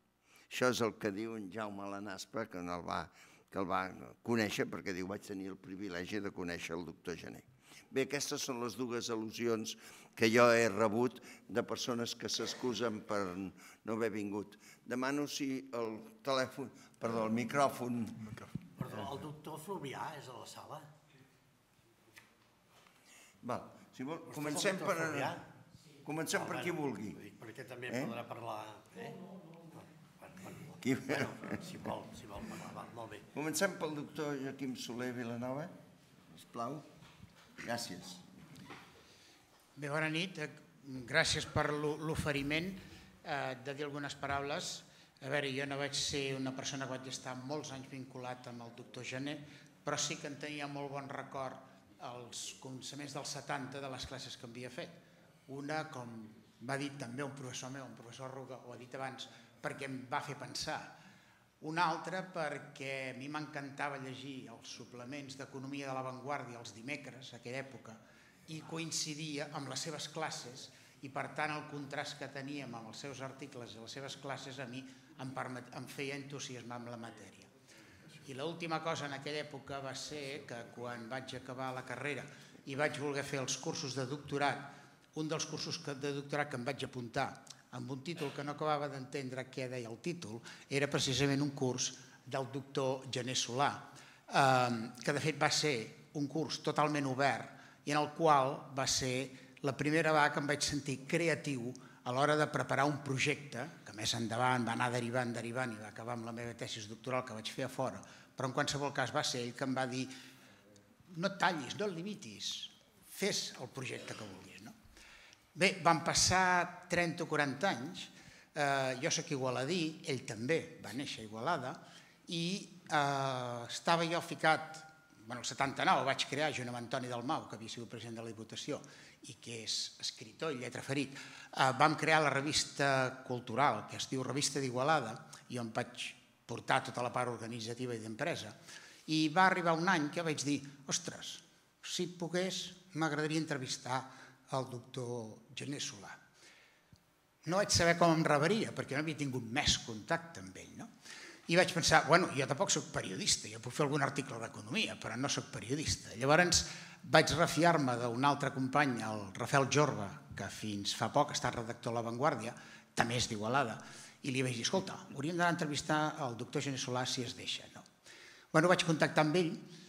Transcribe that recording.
Això és el que diu en Jaume Lanaspa, que, el va, que el va conèixer, perquè diu vaig tenir el privilegi de conèixer el doctor Gené. Bé, aquestes són les dues al·lusions que jo he rebut de persones que s'excusen per no haver vingut. Demano si el telèfon, perdó, el micròfon... Perdó, el doctor Fluvià és a la sala? Val, si vol, comencem per... Comencem per qui vulgui. Perquè també eh? podrà parlar... Eh? Qui... Bueno, si vol, si vol parlar, va, molt bé. Comencem pel doctor Joaquim Soler Vilanova, sisplau. Gràcies. Bé, bona nit. Gràcies per l'oferiment eh, de dir algunes paraules. A veure, jo no vaig ser una persona que vaig estar molts anys vinculat amb el doctor Gené, però sí que en tenia molt bon record als començaments dels 70 de les classes que havia fet. Una, com va dir també un professor meu, un professor Ruga, ho ha dit abans, perquè em va fer pensar. Una altra perquè a mi m'encantava llegir els suplements d'Economia de l'Avantguàrdia els dimecres, aquella època, i coincidia amb les seves classes i per tant el contrast que teníem amb els seus articles i les seves classes a mi em, permet, em feia entusiasmar amb la matèria. I l'última cosa en aquella època va ser que quan vaig acabar la carrera i vaig voler fer els cursos de doctorat, un dels cursos de doctorat que em vaig apuntar amb un títol que no acabava d'entendre què deia el títol, era precisament un curs del doctor Gené Solà, eh, que de fet va ser un curs totalment obert i en el qual va ser la primera vegada que em vaig sentir creatiu a l'hora de preparar un projecte, que més endavant va anar derivant, derivant i va acabar amb la meva tesis doctoral que vaig fer a fora, però en qualsevol cas va ser ell que em va dir no et tallis, no et limitis, fes el projecte que vulguis. Bé, van passar 30 o 40 anys, eh, jo sóc igualadí, ell també va néixer a Igualada, i eh, estava jo ficat, bueno, el 79 vaig crear amb Antoni Dalmau, que havia sigut president de la Diputació, i que és escritor i lletra ferit, eh, vam crear la revista cultural, que es diu Revista d'Igualada, i on vaig portar tota la part organitzativa i d'empresa. I va arribar un any que vaig dir, ostres, si pogués, m'agradaria entrevistar el doctor Gené Solà. No vaig saber com em rebaria, perquè no havia tingut més contacte amb ell. No? I vaig pensar, bueno, jo tampoc sóc periodista, jo puc fer algun article d'economia, però no sóc periodista. Llavors vaig refiar-me d'un altre company, el Rafael Jorba, que fins fa poc estat redactor a La Vanguardia, també és d'Igualada, i li vaig dir, escolta, hauríem d'anar a entrevistar el doctor Gené Solà si es deixa. No? Bueno, vaig contactar amb ell